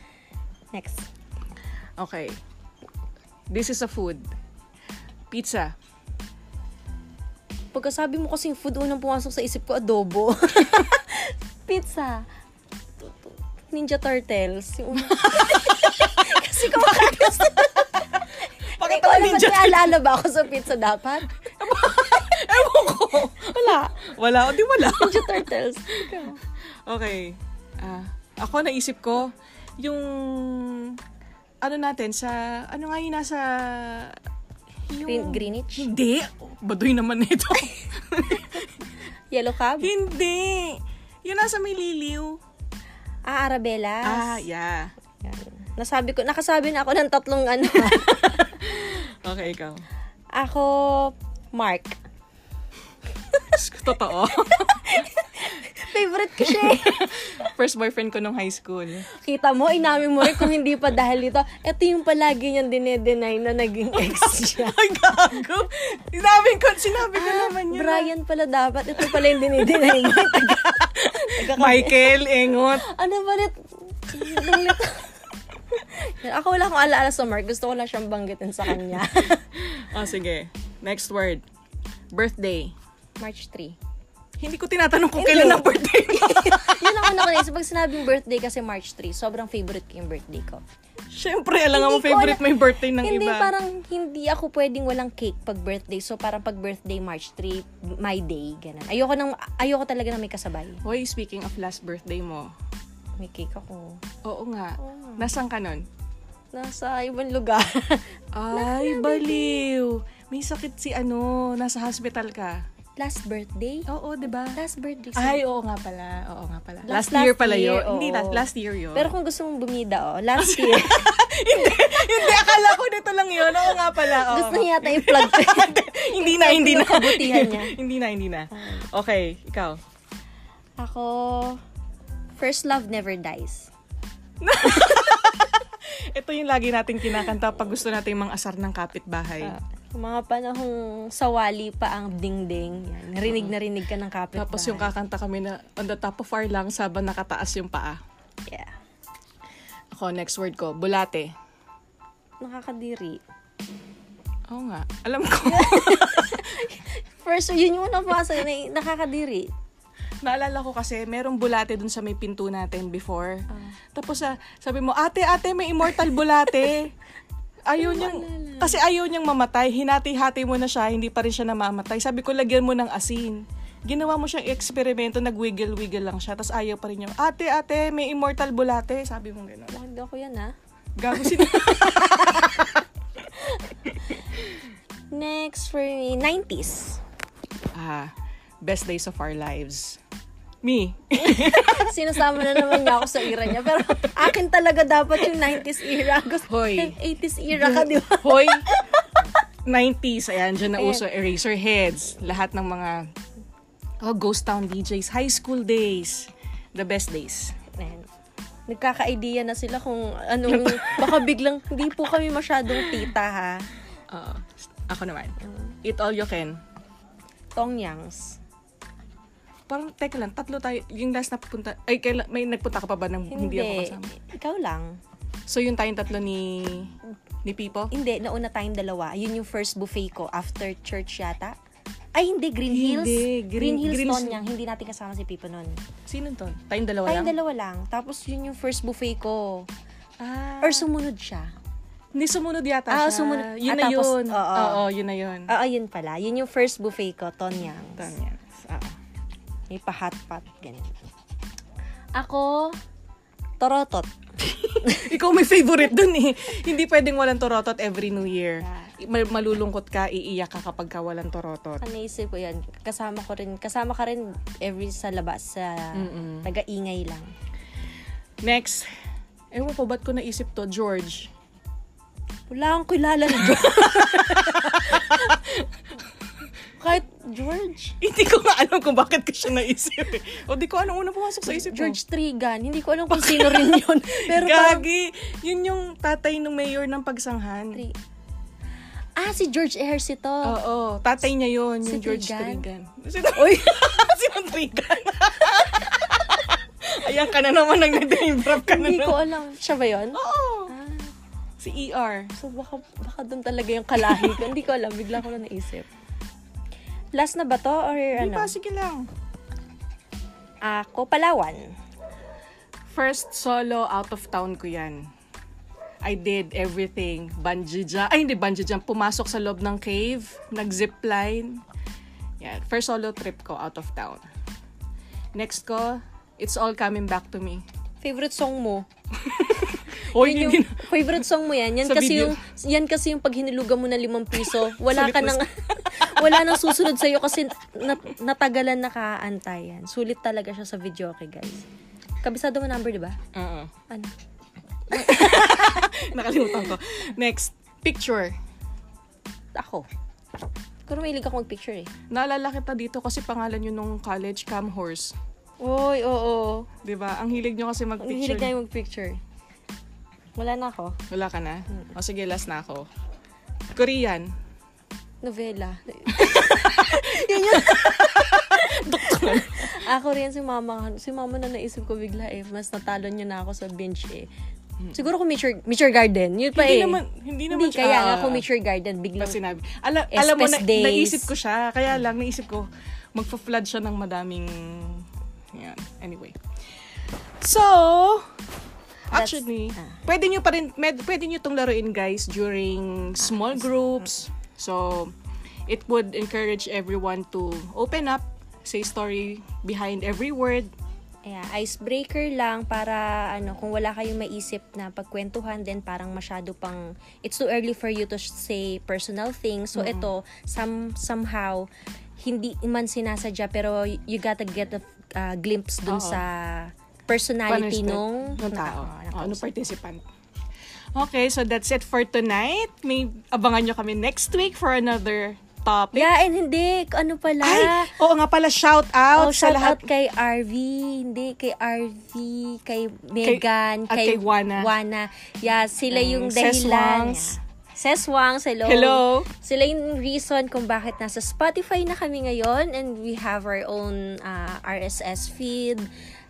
Next. Okay. This is a food. Pizza. Pagkasabi mo kasing food, unang pumasok sa isip ko, adobo. Pizza. Ninja Turtles. Yung una- kasi kumakain Hindi Bakit ko ang alam, ninja? ba't naalala ba ako sa pizza dapat? Ewan ko. Wala. Wala. O di wala. Ninja Turtles. Ikaw. Okay. Ah, ako naisip ko, yung ano natin sa ano nga yung nasa Green- Greenwich? Hindi. Baduy naman nito. Yellow Cab? Hindi. Yung nasa may liliw. Ah, Arabelas. Ah, yeah. Yan. Nasabi ko, nakasabi na ako ng tatlong ano. Okay, ikaw. ako, Mark. Totoo. Favorite ko siya eh. First boyfriend ko nung high school. Kita mo, inamin mo rin kung hindi pa dahil dito. Ito yung palagi niyang dinedenay Oh, na naging ex siya. Ay, gago. Sinabi ko, sinabi ko naman yun. Brian pala dapat. Ito pala yung dinedenay niya. Taga- taga- Michael, Engot. Ano balit? Dulit. Ako wala akong alaala sa Mark. Gusto ko lang siyang banggitin sa kanya. Oh, sige. Next word. Birthday. March 3. Hindi ko tinatanong kung kailan ang birthday mo. Yun ang una ko naisip. Pag sinabing birthday kasi March 3, sobrang favorite ko yung birthday ko. Siyempre, alam nga mo, Hindi ko favorite alam- mo yung birthday ng hindi, iba. parang hindi ako pwedeng walang cake pag birthday. So, parang pag birthday, March 3, my day, ganun. Ayoko, nang, ayoko talaga na may kasabay. Hoy, speaking of last birthday mo. May cake ako. Oo nga. Oo. Nasaan ka nun? Nasa ibang lugar. Ay, baliw. May sakit si ano. Nasa hospital ka. last birthday? Oo, di ba? Last birthday. so- Ay, oo nga pala. Oo nga pala. Last- Last, year last pala year, yun. Hindi, oo. last, last year yun. Pero kung gusto mong bumida, oh, last year. hindi, hindi, akala ko nito lang yun. Oo nga pala. oo. gusto niya yata i-plug ko. hindi na, hindi na. Kabutihan niya. hindi na, hindi na. Okay, ikaw. ako, first love never dies. Ito yung lagi natin kinakanta pag gusto natin yung mga asar ng kapitbahay. Ah, mga panahong sawali pa ang dingding. Yan. Narinig na rinig ka ng kapit. Tapos yung kakanta kami na on the top of our lungs habang nakataas yung paa. Yeah. Ako, next word ko, bulate. Nakakadiri. Oo nga, alam ko. First, yun yung unang pumasok na nakakadiri. Naalala ko kasi, merong bulate dun sa may pinto natin before. Tapos sa sabi mo, ate, ate, may immortal bulate. ayaw niyang, kasi ayaw niyang mamatay. Hinati-hati mo na siya, hindi pa rin siya namamatay. Sabi ko, lagyan mo ng asin. Ginawa mo siyang eksperimento, nagwiggle-wiggle lang siya. Tapos ayaw pa rin niya, ate, ate, may immortal bulate. Sabi mo gano'n. Bakit daw ah. ko yan, ha? Gago si Next for me, 90s. ah, best days of our lives. Me. Sinasama na naman niya ako sa era niya. Pero akin talaga dapat yung 90s era. Gusto Hoy. 80s era ka, di ba? Hoy. 90s, ayan, dyan na Ayan. uso Eraserheads. Lahat ng mga oh, Ghost Town DJs, high school days. The best days. Ayan. Nagkaka-idea na sila kung anong... Baka biglang, hindi po kami masyadong tita ha. Oo. ako naman. Eat all you can. Tongyangs. Parang, teka lang, tatlo tayo. Yung last na pupunta, ay, kaila, may nagpunta ka pa ba nang Hindi. hindi, ako kasama? Ikaw lang. So, yung tayong tatlo ni, ni Pipo? Hindi, nauna tayong dalawa. Yun yung first buffet ko after church yata. Ay, hindi. Green Hindi, Hills. Green- Green, Hills, Green- Tonyang. Hindi natin kasama si Pipo nun. Sino to? Tayong dalawa Tayong lang? dalawa lang. Tapos yun yung first buffet ko. Ah. Or sumunod siya. Ni sumunod yata Ah, siya. sumunod. Ah, Yun na tapos, yun. oo. Oo, yun na yun. Ah, ayun pala. Yun yung first buffet ko, Tonyang. Tanyans. Oo. May pa-hot pot, ganun. Ako, Torotot. Ikaw may favorite dun eh. Hindi pwedeng walang torotot every New Year. Mal- malulungkot ka, iiyak ka kapag ka walang torotot. Ano naisip ko yan? Kasama ko rin, kasama ka rin every sa labas, sa Mm-mm. taga-ingay lang. Next. Ewan ko, ba't ko naisip to? George. Wala akong kilala ni George. Kahit George. Hindi ko nga alam kung bakit ko siya naisip eh. O di ko ano, unang pumasok sa isip George George. Trigan. Hindi ko alam kung sino rin yun. Pero parang... Gagi! Yun yung tatay ng mayor ng pagsanghan. Tri- Ah, si George Ejercito. Oo, tatay niya yun, Si yung George Trigan? Trigan. Si Uy! Sino Trigan? Ayan ka na naman, nag-name drop ka na Hindi ko naman. alam. Siya ba yun? Oo! Ah, Si ER. so baka, baka doon talaga yung kalahi ko. Hindi ko alam. Bigla ko lang naisip. Last na ba to? Or Di ano? ba, sige lang. Ako, Palawan. First solo out of town ko yan. I did everything. Bungee jump. Ay, hindi bungee jump. Pumasok sa loob ng cave. Nag-zipline. Yan. First solo trip ko out of town. Next ko, It's All Coming Back to Me. Favorite song mo? Hoy, Yun hindi yung favorite song mo yan. Yan Sa kasi video. yung yan kasi yung pag hinilugan mo na limang piso, wala Sulit ka na nang wala nang susunod sa iyo kasi nat- natagalan na kaantay yan. Sulit talaga siya sa video okay, guys. Kabisado mo number, di ba? na. Oo. Ano? Nakalimutan ko. Next, Picture. Ako. Pero mahilig ako mag-picture eh. Naalala kita dito kasi pangalan yun nung college, Cam Horse. Oy, oo. 'Di ba? Ang hilig nyo kasi Ang hilig mag-picture. na yung mag-picture. Wala na ako. Wala ka na? O sige, last na ako. Korean. Novela. Yun yun. ako rin si mama. Si mama na naisip ko bigla eh. Mas natalo niya na ako sa bench eh. Siguro kung Mature, mature Garden. Yun pa Mm. Hindi eh. naman, hindi naman siya- kaya nga ah, kung Mature Garden. pa Biglang sinabi. Ala, alam mo, na, Espes days. naisip ko siya. Kaya lang, naisip ko, magpa-flood siya ng madaming... Yan. Anyway. So, That's- actually, ah. pwede nyo pa rin, med, pwede nyo tong laruin, guys, during small groups. So, it would encourage everyone to open up, say story behind every word. Ayan, icebreaker lang para ano, kung wala kayong maisip na pagkwentuhan then parang masyado pang it's too early for you to sh- say personal things. So ito some somehow hindi man sinasadya pero y- you gotta get a uh, glimpse dun Oo. sa personality Punishment nung, ng Oo, tao. Oh, nakausap. ano participant. Okay, so that's it for tonight. May abangan nyo kami next week for another topic. Yeah, and hindi. Ano pala? Ay, oo nga pala, shout Oh, out sa shout lahat. out kay RV, hindi, kay RV, kay Megan, at kay Juana. Yeah, sila yung Mm, dahilan. Seswangs. Yeah. Seswangs, hello. Hello. Sila yung reason kung bakit nasa Spotify na kami ngayon and we have our own uh, RSS feed.